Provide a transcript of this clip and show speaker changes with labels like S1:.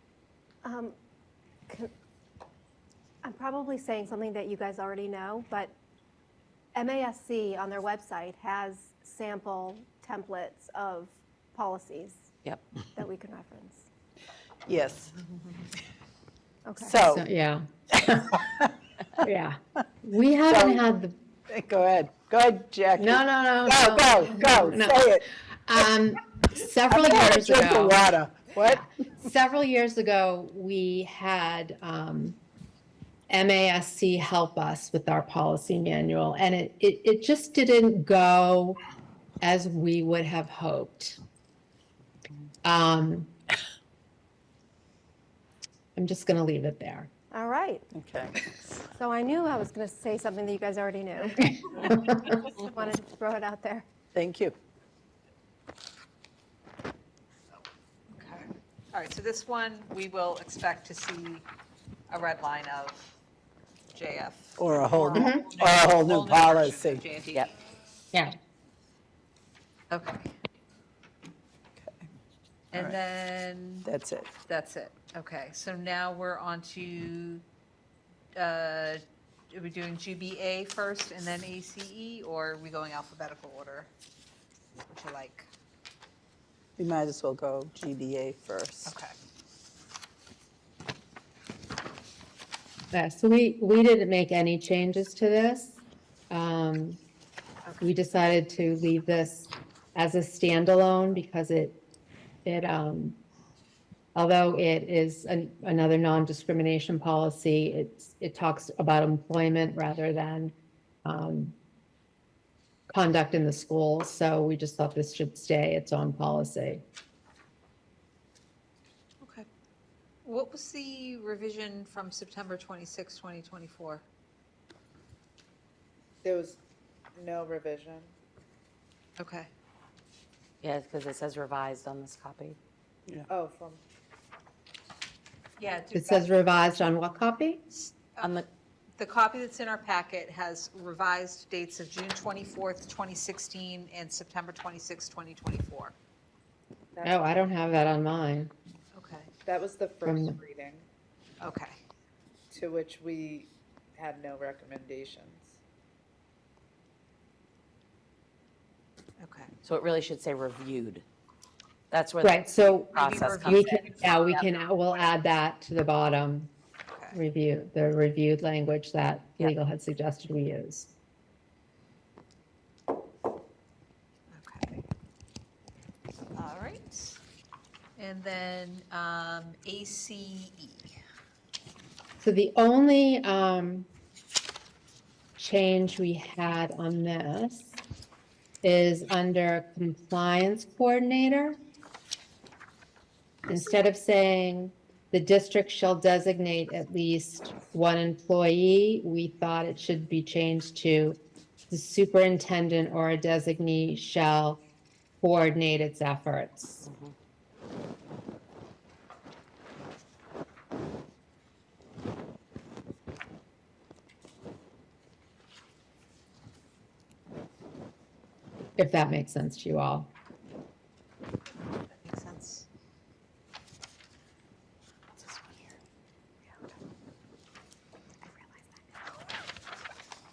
S1: Um, can- I'm probably saying something that you guys already know, but MASC on their website has sample templates of policies
S2: Yep.
S1: that we can reference.
S3: Yes.
S4: Mm-hmm.
S1: Okay.
S3: So,
S4: So, yeah. Yeah. We haven't had the,
S3: go ahead. Go ahead, Jackie.
S4: no, no, no.
S3: Go, go, go.
S4: no.
S3: Say it.
S4: Um, several
S3: I'm gonna
S4: years
S3: drink the
S4: ago.
S3: water. What?
S4: several years ago, we had um, MASC help us with our policy manual, and it, it, it just didn't go as we would have hoped. Um, I'm just going to leave it there.
S1: All right.
S3: Okay.
S1: So I knew I was going to say something that you guys already knew. Just Wanted to throw it out there.
S3: Thank you.
S5: Okay. All right, so this one, we will expect to see a red line of JF.
S3: Or a whole, or
S5: new-
S3: a whole new
S5: version of
S3: policy.
S5: JNDE.
S2: Yep.
S4: Yeah.
S5: Okay. And then,
S3: That's it.
S5: that's it. Okay, so now we're on to, uh, are we doing GBA first and then ACE, or are we going alphabetical order? Would you like?
S3: We might as well go GBA first.
S5: Okay.
S4: Yeah, so we, we didn't make any changes to this. Um, We decided to leave this as a standalone because it, it, um, although it is an- another non-discrimination policy, it's, it talks about employment rather than um, conduct in the school, so we just thought this should stay its own policy.
S5: Okay. What was the revision from September 26, 2024?
S6: There was no revision.
S5: Okay.
S2: Yeah, because it says revised on this copy.
S6: Oh, from,
S5: Yeah.
S4: It says revised on what copy?
S2: On the,
S5: The copy that's in our packet has revised dates of June 24th, 2016, and September 26, 2024.
S4: Oh, I don't have that on mine.
S5: Okay,
S6: that was the first
S4: From-
S6: reading,
S5: okay.
S6: to which we had no recommendations.
S5: Okay.
S2: so it really should say reviewed. That's where. the-
S4: Right, so
S2: Process comes
S4: We can, yeah, we can, we'll add that to the bottom,
S5: Okay.
S4: review, the reviewed language that
S2: Yeah.
S4: legal had suggested we use.
S5: Okay. All right. And then um, E. ACE.
S4: So the only um, change we had on this is under compliance coordinator. Instead of saying the district shall designate at least one employee, we thought it should be changed to the superintendent or a designee shall coordinate its efforts. If that makes sense to you all.
S5: That makes sense?